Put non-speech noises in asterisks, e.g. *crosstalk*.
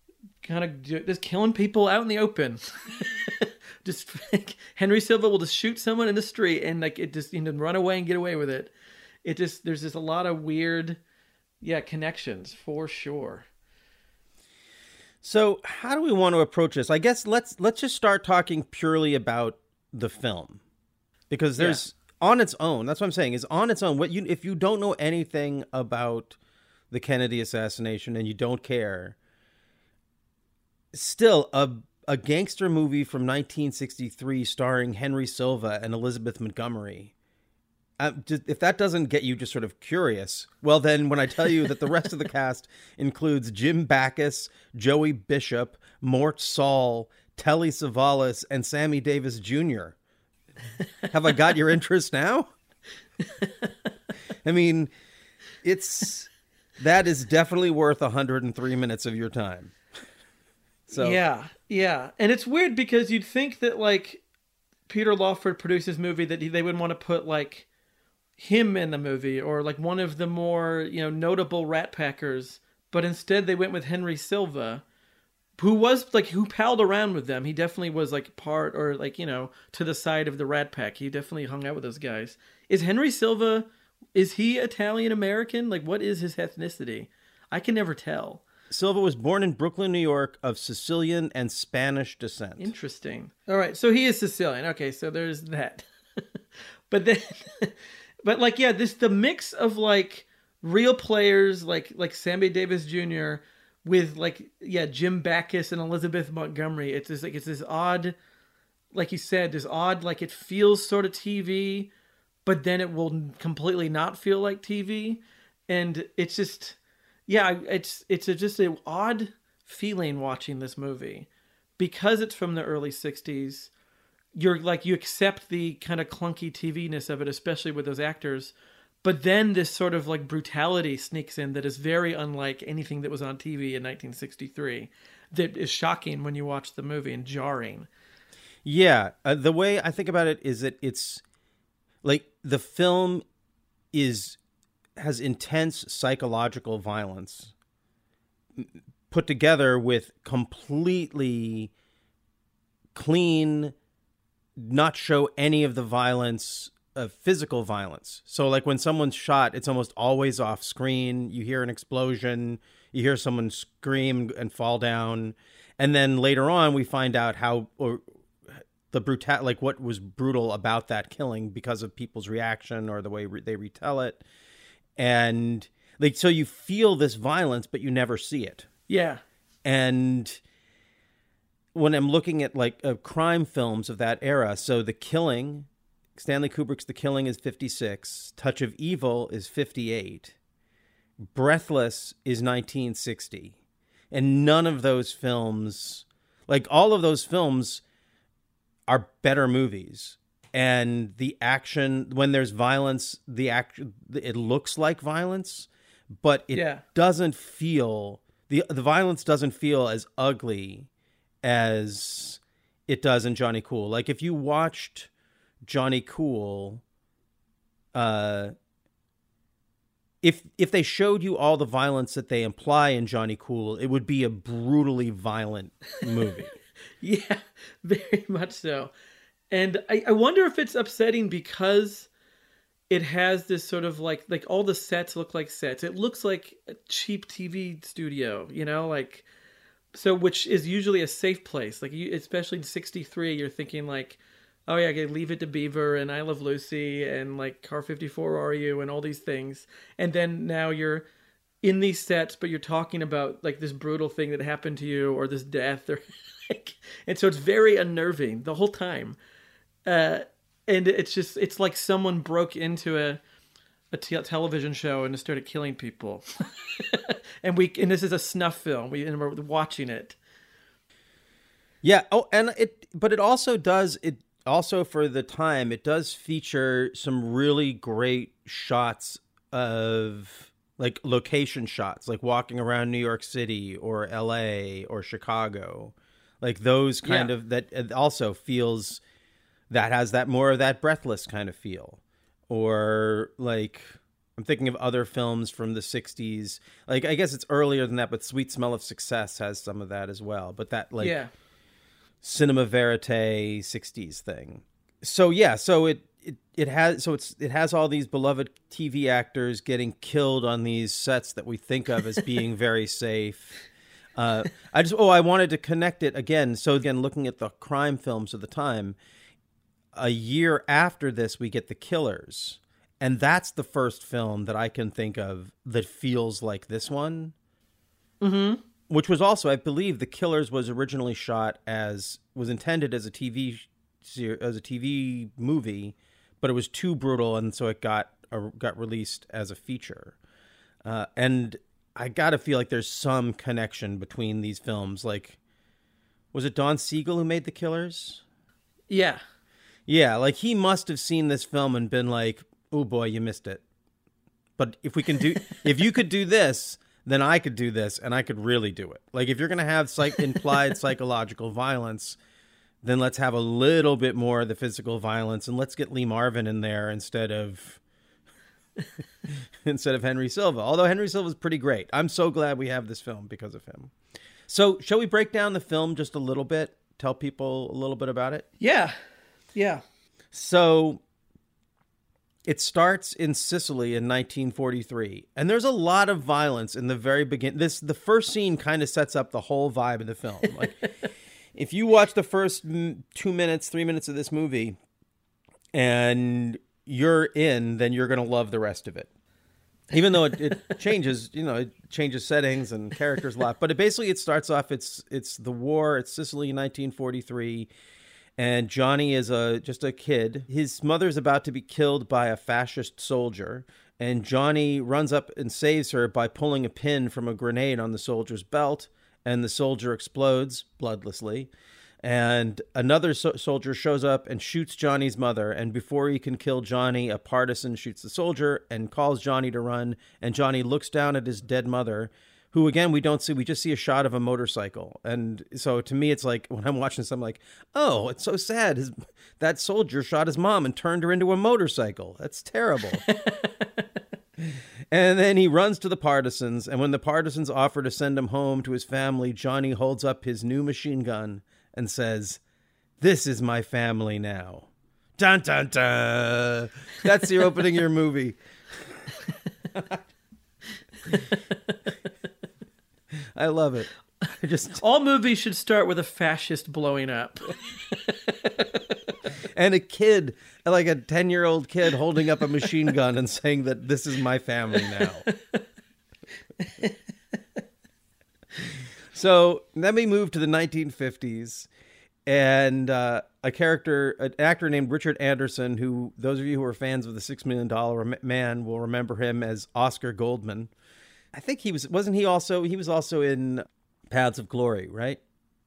kind of just killing people out in the open. *laughs* just like, Henry Silva will just shoot someone in the street and like it just you know run away and get away with it. It just there's just a lot of weird, yeah, connections for sure. So, how do we want to approach this? I guess let's let's just start talking purely about the film. Because there's on its own, that's what I'm saying, is on its own what you if you don't know anything about the Kennedy assassination and you don't care, still a a gangster movie from 1963 starring Henry Silva and Elizabeth Montgomery. uh, if that doesn't get you just sort of curious, well, then when I tell you that the rest of the cast *laughs* includes Jim Backus, Joey Bishop, Mort Sahl, Telly Savalas, and Sammy Davis Jr. Have I got your interest now? I mean, it's that is definitely worth 103 minutes of your time. So Yeah, yeah, and it's weird because you'd think that like Peter Lawford produced this movie that they would want to put like him in the movie or like one of the more you know notable Rat Packers, but instead they went with Henry Silva, who was like who palled around with them. He definitely was like part or like you know to the side of the Rat Pack. He definitely hung out with those guys. Is Henry Silva? Is he Italian American? Like what is his ethnicity? I can never tell. Silva was born in Brooklyn, New York, of Sicilian and Spanish descent. Interesting. All right, so he is Sicilian. Okay, so there's that. *laughs* but then, *laughs* but like, yeah, this the mix of like real players like like Sammy Davis Jr. with like yeah Jim Backus and Elizabeth Montgomery. It's just like it's this odd, like you said, this odd like it feels sort of TV, but then it will completely not feel like TV, and it's just yeah, it's it's a, just an odd feeling watching this movie because it's from the early 60s you're like you accept the kind of clunky tv-ness of it especially with those actors but then this sort of like brutality sneaks in that is very unlike anything that was on tv in 1963 that is shocking when you watch the movie and jarring. Yeah, uh, the way I think about it is that it's like the film is has intense psychological violence put together with completely clean not show any of the violence of physical violence. So like when someone's shot, it's almost always off screen. You hear an explosion, you hear someone scream and fall down, and then later on we find out how or the brutal like what was brutal about that killing because of people's reaction or the way re- they retell it. And like so you feel this violence but you never see it yeah and when I'm looking at like uh, crime films of that era, so The Killing, Stanley Kubrick's The Killing is 56, Touch of Evil is 58, Breathless is 1960. And none of those films, like all of those films, are better movies. And the action, when there's violence, the act, it looks like violence, but it Yeah. doesn't feel the the violence doesn't feel as ugly as it does in Johnny Cool. Like if you watched Johnny Cool, uh, if if they showed you all the violence that they imply in Johnny Cool, it would be a brutally violent movie. *laughs* Yeah, very much so. And I, I wonder if it's upsetting because it has this sort of like like all the sets look like sets. It looks like a cheap TV studio, you know, like so which is usually a safe place. Like you especially in 63 you're thinking like oh yeah, okay, Leave It to Beaver and I Love Lucy and like Car 54 Are You and all these things. And then now you're in these sets, but you're talking about like this brutal thing that happened to you or this death or *laughs* like, and so it's very unnerving the whole time. Uh, and it's just, it's like someone broke into a, a te- television show and started killing people. *laughs* and we, and this is a snuff film. We, and we're watching it. Yeah. Oh, and it, but it also does it also for the time. It does feature some really great shots of like location shots, like walking around New York City or L.A. or Chicago, like those kind Yeah. of that. It also feels that has that more of that breathless kind of feel, or like. I'm thinking of other films from the 60s. Like, I guess it's earlier than that, but Sweet Smell of Success has some of that as well. But that, like, yeah. Cinema verite 60s thing. So yeah so it, it it has so it's it has all these beloved tv actors getting killed on these sets that we think of as being *laughs* very safe. Uh i just oh i wanted to connect it again. So again looking at the crime films of the time a year after this we get the killers. And that's the first film that i can think of that feels like this one which was also, I believe, The Killers was originally shot as was intended as a TV as a TV movie, but it was too brutal, and so it got uh, got released as a feature. Uh, and I gotta feel like there's some connection between these films. Like, was it Don Siegel who made The Killers? Yeah. Yeah, like he must have seen this film and been like, "Oh boy, you missed it." But if we can do, *laughs* if you could do this, then I could do this, and I could really do it. Like if you're gonna have psych implied *laughs* psychological violence, then let's have a little bit more of the physical violence, and let's get Lee Marvin in there instead of *laughs* instead of Henry Silva. Although Henry Silva is pretty great, I'm so glad we have this film because of him. So, shall we break down the film just a little bit? Tell people a little bit about it. Yeah. Yeah. So it starts in Sicily in 1943, and there's a lot of violence in the very beginning. This the first scene kind of sets up the whole vibe of the film. Like *laughs* if you watch the first 2 minutes, 3 minutes of this movie and you're in, then you're going to love the rest of it. Even though it, it *laughs* changes, you know, it changes settings and characters a lot, but it basically it starts off it's it's the war, it's Sicily in 1943 and Johnny is a just a kid. His mother's about to be killed by a fascist soldier, and Johnny runs up and saves her by pulling a pin from a grenade on the soldier's belt, and the soldier explodes bloodlessly. And another so- soldier shows up and shoots Johnny's mother. And before he can kill Johnny, a partisan shoots the soldier and calls Johnny to run. And Johnny looks down at his dead mother who again we don't see we just see a shot of a motorcycle. And so to me it's like *laughs* when i'm watching this i'm like oh it's so sad his, that soldier shot his mom and turned her into a motorcycle. That's terrible. *laughs* And then he runs to the partisans and when the partisans offer to send him home to his family johnny holds up his new machine gun and says this is my family now. Dun dun dun. That's the opening of your movie *laughs* I love it. I just *laughs* All movies should start with a fascist blowing up. *laughs* and a kid, like a ten year old kid, holding up a machine gun and saying that this is my family now. so then we move to the 1950s, and uh, a character, an actor named Richard Anderson, who those of you who are fans of the Six Million Dollar Man will remember him as Oscar Goldman. I think he was wasn't he also he was also in Paths of Glory, right?